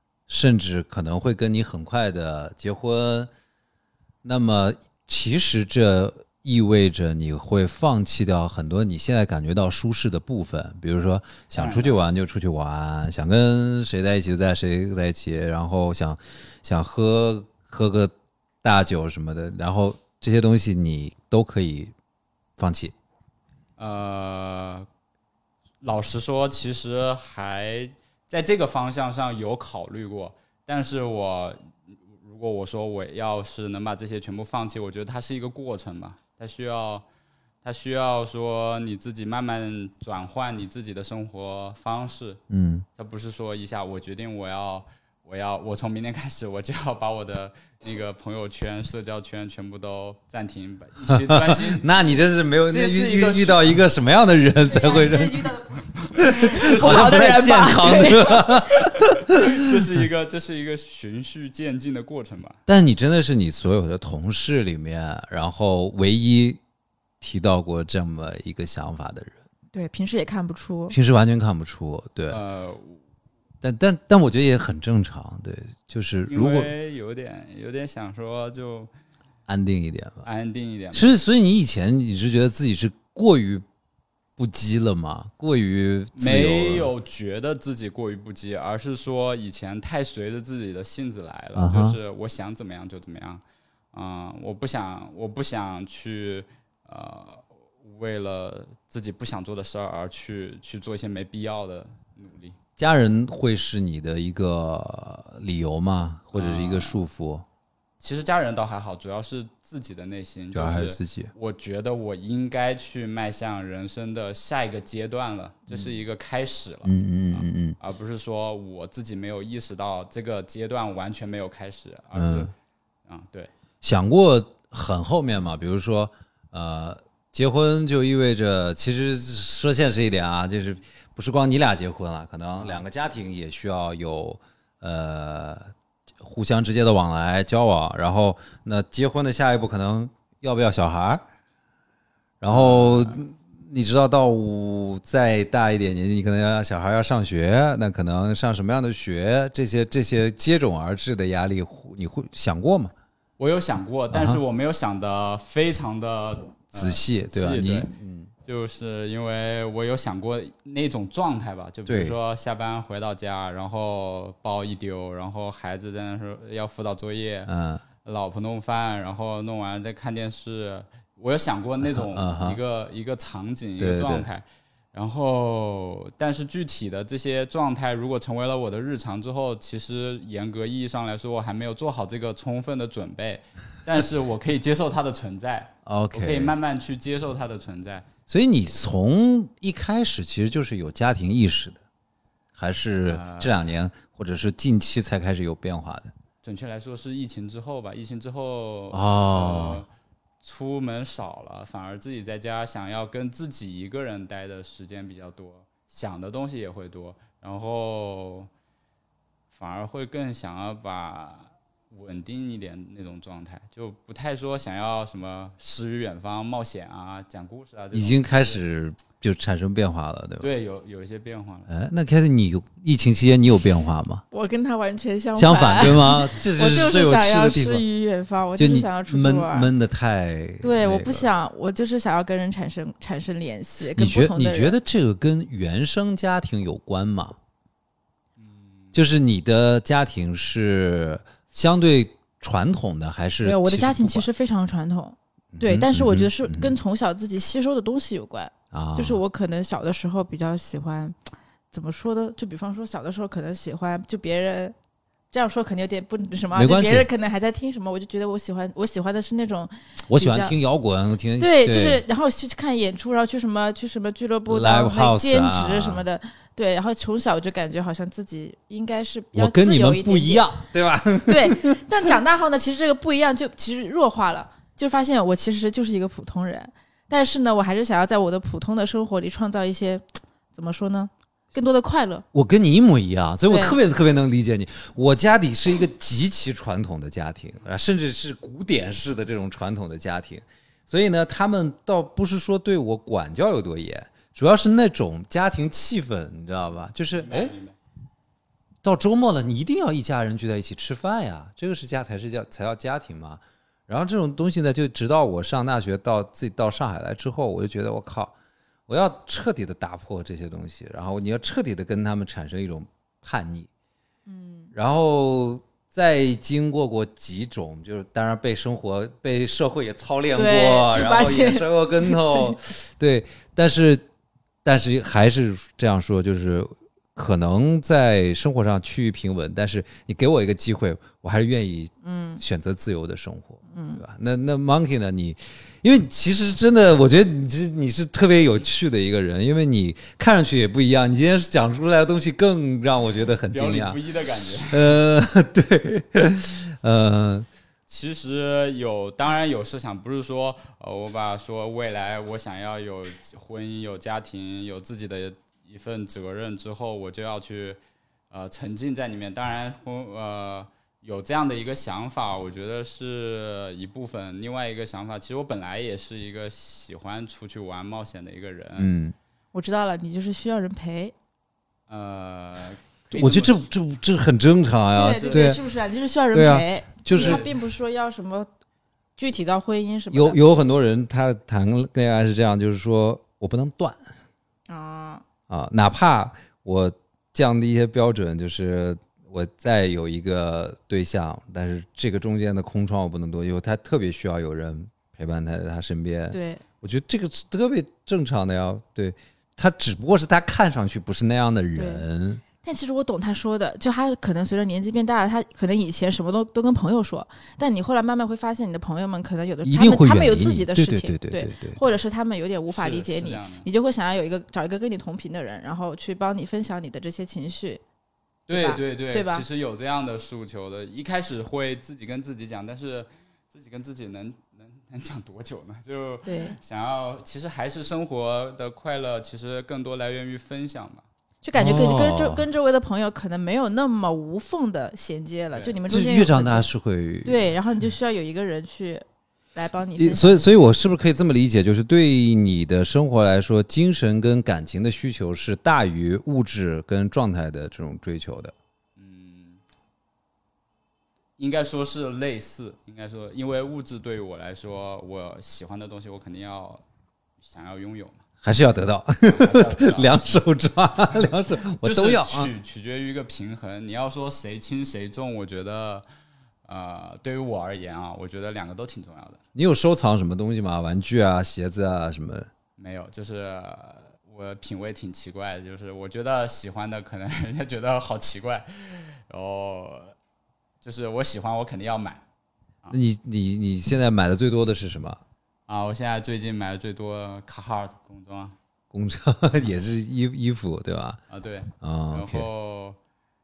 甚至可能会跟你很快的结婚，那么其实这意味着你会放弃掉很多你现在感觉到舒适的部分，比如说想出去玩就出去玩，想跟谁在一起就在谁在一起，然后想想喝喝个大酒什么的，然后这些东西你都可以放弃。呃，老实说，其实还在这个方向上有考虑过，但是我如果我说我要是能把这些全部放弃，我觉得它是一个过程嘛，它需要它需要说你自己慢慢转换你自己的生活方式，嗯，它不是说一下我决定我要。我要，我从明天开始，我就要把我的那个朋友圈、社交圈全部都暂停，把一些专心 那你这是没有这那是遇一个遇遇到一个什么样的人 才会对 这 呀这遇到 好像的不太健康不好的的？ 这是一个这是一个循序渐进的过程吧？但你真的是你所有的同事里面，然后唯一提到过这么一个想法的人，对，平时也看不出。平时完全看不出。对，呃，但但但我觉得也很正常。对，就是因如果为有点有点想说就安定一点吧。安定一点吧，是，所以你以前你是觉得自己是过于不羁了吗？过于自由了没有觉得自己过于不羁，而是说以前太随着自己的性子来了，啊哈就是我想怎么样就怎么样，嗯、我不想我不想去呃为了自己不想做的事儿而去去做一些没必要的努力。家人会是你的一个理由吗？或者是一个束缚？其实家人倒还好，主要是自己的内心，主就要还是是自己。我觉得我应该去迈向人生的下一个阶段了，这是一个开始了，啊嗯嗯嗯嗯。而不是说我自己没有意识到这个阶段完全没有开始，而是嗯，嗯，对，想过很后面嘛？比如说，呃，结婚就意味着，其实说现实一点啊，就是不是光你俩结婚了，可能两个家庭也需要有呃互相直接的往来交往，然后那结婚的下一步可能要不要小孩儿，然后。你知道，到我再大一点年纪，你可能要小孩要上学，那可能上什么样的学，这些这些接踵而至的压力，你会想过吗？我有想过，但是我没有想的非常的仔细，啊对吧？仔你细对嗯，就是因为我有想过那种状态吧，就比对如说下班回到家，然后包一丢，然后孩子在那说要辅导作业，嗯老婆弄饭，然后弄完再看电视。我有想过那种嗯哼一个、一个场景一对个对状态，然后但是具体的这些状态如果成为了我的日常之后，其实严格意义上来说，我还没有做好这个充分 的准备，但是我可以接受它的存在，我可以，OK，慢慢去接受它的存在。所以你从一开始其实就是有家庭意识的，还是这两年或者是近期才开始有变化的？准确来说是疫情之后吧，疫情之后哦呃出门少了，反而自己在家想要跟自己一个人待的时间比较多，想的东西也会多，然后反而会更想要把稳定一点那种状态，就不太说想要什么诗与远方、冒险啊、讲故事啊这种。已经开始就产生变化了，对吧？对有有一些变化了。哎，那开始你有疫情期间你有变化吗？我跟他完全相相反，对吗？这我是就最是有想趣要的地诗方。与远方，我就是你想要出去闷玩儿。闷的太，对，那我个不想，我就是想要跟人产生产生联系，你跟不觉同你的觉人。得这个跟原生家庭有关吗？就是你的家庭是相对传统的，还是没有，我的家庭不其管实非常传统，嗯对，哼但是我觉得嗯是哼跟从小自己吸收的东西有关。啊，就是我可能小的时候比较喜欢，怎么说呢？就比方说小的时候可能喜欢，就别人这样说肯定有点不什么啊，没就关系别人可能还在听什么，我就觉得我喜欢，我喜欢的是那种我喜欢比较听摇滚，我听对，就是然后去看演出，然后去什么去什么俱乐部 Live 当那 house 兼啊职什么的，对，然后从小就感觉好像自己应该是比我较跟自你由们一点不一点，样，对吧？对，但长大后呢，其实这个不一样就其实弱化了，就发现我其实就是一个普通人，但是呢，我还是想要在我的普通的生活里创造一些怎么说呢，更多的快乐。我跟你一模一样，所以我对特别特别能理解你。我家里是一个极其传统的家庭，啊，甚至是古典式的这种传统的家庭，所以呢，他们倒不是说对我管教有多严，主要是那种家庭气氛，你知道吧？就是哎，到周末了，你一定要一家人聚在一起吃饭呀，这个是家才是叫才叫家庭嘛。然后这种东西呢，就直到我上大学到自己到上海来之后，我就觉得我靠，我要彻底的打破这些东西，然后你要彻底的跟他们产生一种叛逆，嗯，然后再经过过几种，就是当然被生活、被社会也操练过，对就然发后也现摔过跟头，对，但是但是还是这样说，就是可能在生活上趋于平稳，但是你给我一个机会，我还是愿意嗯，选择自由的生活，嗯，对吧？那那 Monkey 呢？你因为其实真的，我觉得你这你是特别有趣的一个人，因为你看上去也不一样，你今天讲出来的东西更让我觉得很惊表里讶不。一的感觉。呃， 对，呃，其实有，当然有设想，不是说呃，我把说未来我想要有婚姻、有家庭、有自己的一份责任之后，我就要去呃沉浸在里面。当然，婚呃有这样的一个想法，我觉得是一部分。另外一个想法，其实我本来也是一个喜欢出去玩冒险的一个人。嗯，我知道了，你就是需要人陪。呃，可以我觉得这么这这很正常呀，对对，是不是啊？你就是需要人对啊陪，就是他并不是说要什么具体到婚姻什么的。有有很多人他谈恋爱是这样，就是说我不能断。啊，啊，哪怕我降低一些标准，就是我再有一个对象，但是这个中间的空窗我不能多，因为他特别需要有人陪伴他在他身边。对，我觉得这个是特别正常的呀，对。他只不过是他看上去不是那样的人，但其实我懂他说的，就他可能随着年纪变大了，他可能以前什么都都跟朋友说，但你后来慢慢会发现，你的朋友们可能有的一他定们会他们远有离自你己的对事情，对对对对对，或者是他们有点无法是理解是这你样的，你就会想要有一个找一个跟你同频的人，然后去帮你分享你的这些情绪。对对吧对对对吧其实有这样的诉求的，一开始会自己跟自己讲，但是自己跟自己能能能讲多久呢？就对，嗯想要，其实还是生活的快乐，其实更多来源于分享嘛。就感觉跟、跟周哦跟周围的朋友可能没有那么无缝的衔接了，对就你们就中间越有长很大多是会对，然后你就需要有一个人去来帮你一分所享。以，所以我是不是可以这么理解，就是对你的生活来说，精神跟感情的需求是大于物质跟状态的这种追求的？嗯，应该说是类似，应该说，因为物质对于我来说，我喜欢的东西，我肯定要想要拥有嘛。还是要得到 两手抓，两手我就是都要啊。取取决于一个平衡。你要说谁轻谁重，我觉得，呃，对于我而言啊，我觉得两个都挺重要的。你有收藏什么东西吗？玩具啊、鞋子啊什么的？没有，就是呃我品味挺奇怪的，就是我觉得喜欢的可能 人家觉得好奇怪，然后就是我喜欢我肯定要买。啊你你你现在买的最多的是什么？啊，我现在最近买的最多卡哈尔工装工厂 也是衣衣服对吧？啊，对，啊然，OK，后